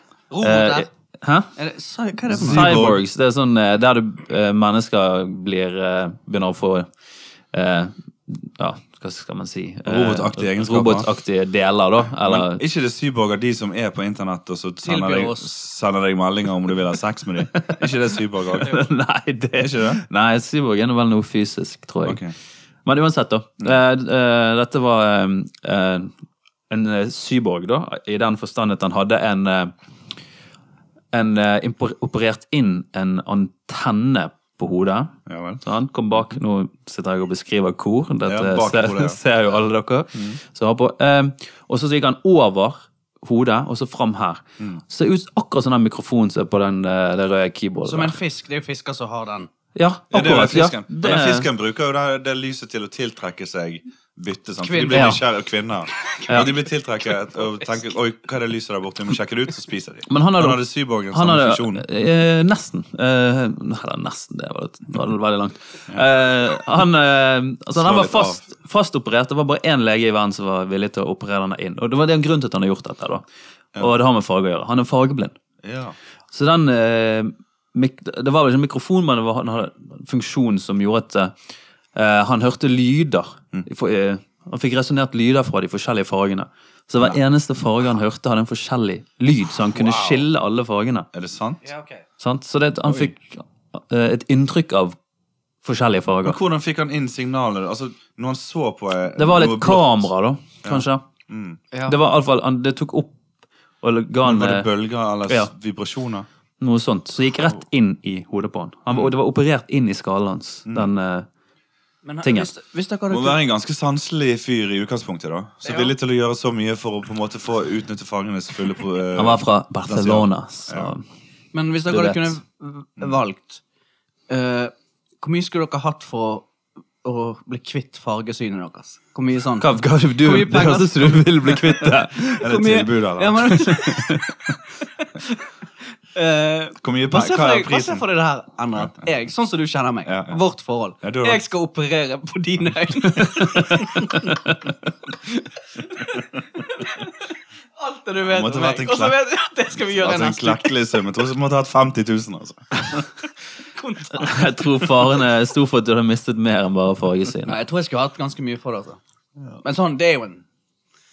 Robert Eh, hæ? er det, sa- Hva er det for noe? Cyborgs. Det er sånn eh, der du, eh, mennesker blir eh, begynner å få eh, Ja, hva skal man si? Eh, Robotaktige egenskaper. Robotaktige deler, da. Eller Men ikke det cyborger, de som er på internett og så sender Tilbyr deg, oss. sender deg meldinger om du vil ha sex med dem? Ikke det cyborger? Nei, det er ikke det? Nei, cyborg er nå vel noe fysisk, tror jeg. Ok. Mm. Men uansett, da. eh, eh, dette var eh, eh, en eh, cyborg, da, i den forstand at han hadde en eh, en eh, impor- operert inn en antenne på hodet. Ja vel. Så han kom bak Nå sitter jeg og beskriver hvor. Dette Mhm. Ja, Mhm. bak ser, hvor det er. ser jo alle dere. som har på. Eh, og så gikk han over hodet, og så fram her. Mhm. Ser ut akkurat som den mikrofonen som er på den, eh, det røde keyboardet. Som der. en fisk. Det er jo fisker som har den. Ja, Ja, det er vel akkurat. Ja, fisken. det- Men fisken bruker jo det, det lyset til å tiltrekke seg bytte. Sant? For Kvinner. de blir Ja. nysgjerrige kvinner. Og de blir tiltrekket og tenker Oi, hva er det lyset der borte? Vi må sjekke det ut, så spiser de. Men han hadde- hadde cyborgen han samme hadde- sånn funksjon. eh, nesten. Eh, nei, det er nesten. Det var, det var veldig langt. Eh, han, eh, altså, Slå han var litt av. fast, fastoperert. Det var bare én lege i verden som var villig til å operere han inn. Og det var det en grunn til at han har gjort dette. da. Og det har med farge å gjøre. Han er fargeblind. Ja. Så den eh, mik Det var vel ikke en mikrofon, men det var, han hadde en funksjon som gjorde at eh, han hørte lyder. For, eh, han fikk resonnert lyder fra de forskjellige fargene. Så hver eneste farge han hørte, hadde en forskjellig lyd, så han kunne skille alle fargene. Er det sant? Ja, ok. Sant? Så det, han fikk eh, et inntrykk av forskjellige Men farger. hvordan fikk han inn signalet? Altså, når han så på eh, Det var litt noe blått, kamera, da, kanskje. Ja. Det var iallfall Det tok opp og ga han Var det eh, bølger eller s- Ja. vibrasjoner? noe sånt. Så det gikk rett inn i hodet på han. han var- og det var operert inn i skallen hans. Den eh, Men Tingen. hvis, hvis dere hadde Må være en ganske sanselig fyr i utgangspunktet, da. Så Ja. villig til å gjøre så mye for å på en måte få utnytte fangenes fulle pro- eh, Han var fra Barcelona, så Men hvis dere Du hadde vet. kunne v- valgt eh, Hvor mye skulle dere hatt for å, å bli kvitt fargesynet deres? Hvor mye sånn? hva, hva, du, Hvor mye Det penger- høres ut som du vil bli kvitt det. Er det Hvor mye- tilbud, eller? Ja, men... Eh, Hvor mye hva pe- ser Hva for er deg- hva ser prisen? for deg det her, Endre? At Jeg, sånn som du kjenner meg. Ja, ja. Vårt forhold. Ja, du har- Jeg skal operere på dine øyne. Alt det du vet om måtte vært meg. en Og så klekk. vet jeg at det skal vi gjøre Altså en neste uke. klekkelig sum. Jeg tror vi måtte hatt 50 000, altså. Kontant. Jeg tror faren er stor for at du hadde mistet mer enn bare fargesynet. Nei, jeg tror jeg skulle hatt ganske mye for det. Altså. Men sånn, det er jo en